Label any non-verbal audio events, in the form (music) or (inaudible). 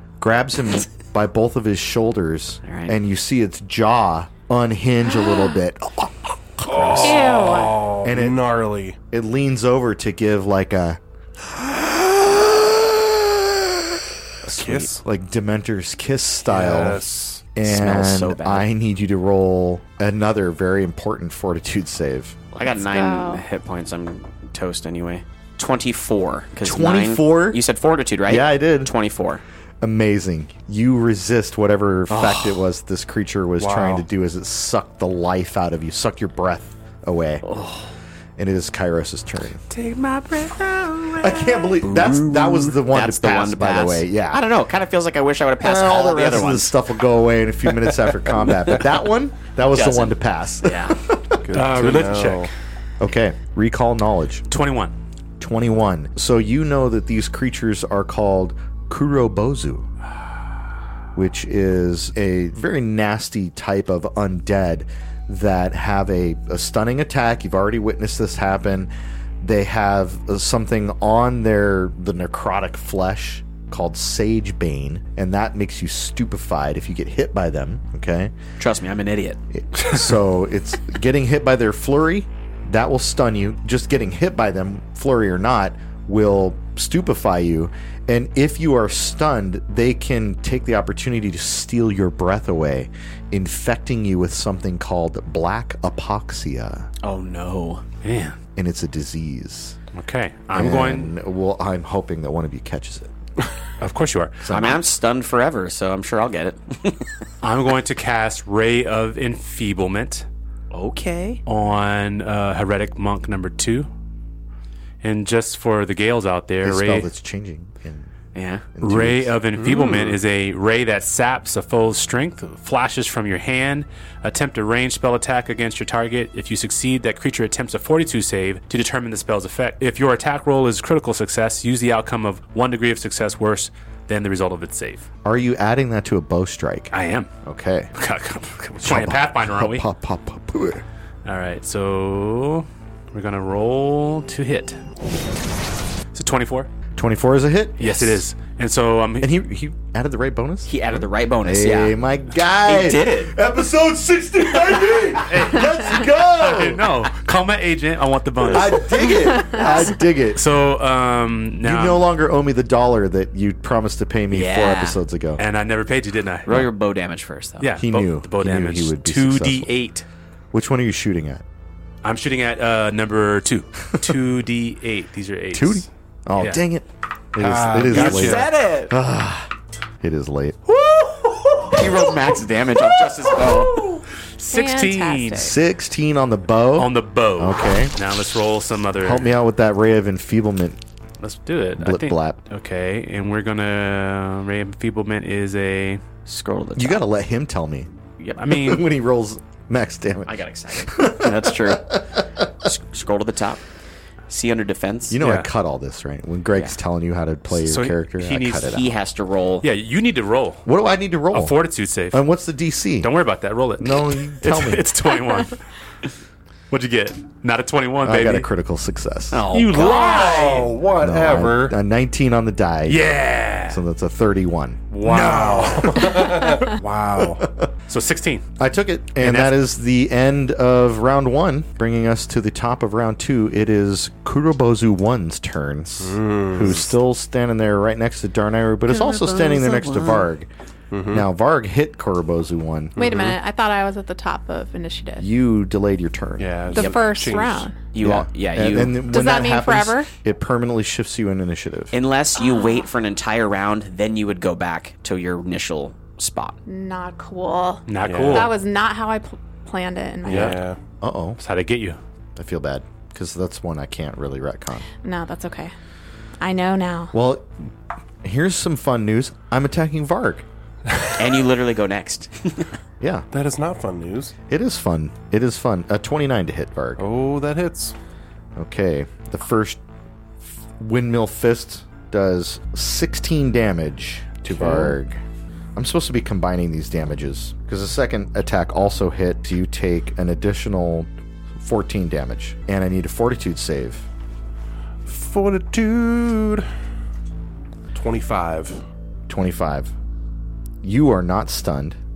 grabs (laughs) him by both of his shoulders, All right. and you see its jaw unhinge a (gasps) little bit. Ew. And it- (gasps) gnarly. It leans over to give like a Kiss. like Dementor's kiss style. Yes. And Smells so bad. I need you to roll another very important fortitude save. I got 9 go. hit points. I'm toast anyway. 24. 'cause 24? nine- you said fortitude, right? Yeah, I did. 24. Amazing. You resist whatever effect it was this creature was Wow. trying to do as it sucked the life out of you, sucked your breath away. And it is Kairos' turn. Take my breath away. I can't believe that's that was the one That's to pass, the one to by pass. the way. Yeah. I don't know. It kind of feels like I wish I would have passed Uh, all the, rest other of the ones. stuff will go away in a few minutes after combat, but that one, that was the Doesn't. one to pass. Yeah. Uh, religion check. Okay, recall knowledge. 21. 21. So you know that these creatures are called Kurobozu, which is a very nasty type of undead that have a, a stunning attack. You've already witnessed this happen. They have uh, something on their the necrotic flesh called sage bane, and that makes you stupefied if you get hit by them. Okay, Trust me, I'm an idiot. so it's getting hit by their flurry that will stun you. Just getting hit by them, flurry or not, will stupefy you. And if you are stunned, they can take the opportunity to steal your breath away, infecting you with something called black apoxia, Oh, no. Man. and it's a disease. Okay. I'm going. And well, I'm hoping that one of you catches it. Of course you are. I mean, I'm stunned forever, so I'm sure I'll get it. (laughs) I'm going to cast Ray of Enfeeblement okay. on uh, Heretic Monk number two. And just for the Gales out there, The spell Ray, that's changing. in- Yeah. Ray of Enfeeblement is a ray that saps a foe's strength, flashes from your hand. Attempt a ranged spell attack against your target. If you succeed, that creature attempts a 42 save to determine the spell's effect. If your attack roll is critical success, use the outcome of one degree of success worse than the result of its save. Are you adding that to a bow strike? I am. (laughs) Okay. We're playing Pathfinder, aren't we? All Pop, pop, pop, pop. right, so we're going to roll to hit. It's a 24. 24 is a hit. Yes, it is. And so um, I'm (laughs) And he, he added the right bonus? He added the right bonus. Hey, yeah. my guy. He did it. Episode 60, (laughs) baby. Let's go. no, call my agent. I want the bonus. I dig (laughs) it. I dig it. So um, you now, no longer owe me the dollar that you promised to pay me four Yeah. episodes ago. and I never paid you, didn't I? Roll your bow damage first, though. Yeah, He bo- knew. the bow He knew damage. he would be two d eight. Which one are you shooting at? I'm shooting at uh, (laughs) number two. Two d eight. These are eights. Two. Oh, Yeah. Uh, dang it. It is, it is late. it. It is late. (laughs) he rolled max damage on just his bow. Sixteen Fantastic. 16 on the bow. on the bow. Okay. Now let's roll some other. Help me out with that ray of enfeeblement. Let's do it. I Blip think- blap. Okay, and we're gonna ray of enfeeblement is a. Scroll to the top. You got to let him tell me (laughs) I mean, when he rolls max damage. I got excited. (laughs) That's true. S- scroll to the top. See under defense. you know I Yeah. cut all this, right? When Greg's telling you how to play your So he- character, he I needs- cut it he out. has to roll. yeah, you need to roll What do I need to roll? a fortitude save. And what's the DC? Don't worry about that. Roll it. No, (laughs) you tell it's, me. It's (laughs) twenty one. What'd you get? Not a twenty one, baby. I got a critical success. Oh, You lie. Oh, No, I- whatever. a 19 on the die. Yeah. So that's a 31. Wow. wow. So 16. I took it. And, that is the end of round one, bringing us to the top of round two. It is Kurobozu 1's turn, who's still standing there right next to Darnayru, but is also standing there next to Varg. Now Varg hit Korobozu one. Wait a minute. I thought I was at the top of initiative. You delayed your turn. Yeah. the yep. first changed. round. You all, yeah, And- you. and when Does that mean forever? It permanently shifts you in initiative. unless you wait for an entire round, then you would go back to your initial spot. Not cool. Not cool. That was not how I pl- planned it in my head. yeah. Uh oh, That's how they get you. I feel bad because that's one I can't really retcon. No, that's okay. I know now. Well, here's some fun news. I'm attacking Varg. And you literally go next. (laughs) Yeah, That is not fun news. it is fun. It is fun. A 29 to hit Varg. Oh, that hits. Okay, the first f- windmill fist does 16 damage to Varg. I'm supposed to be combining these damages because the second attack also hits. You take an additional 14 damage, and I need a fortitude save. Fortitude. 25. 25. You are not stunned,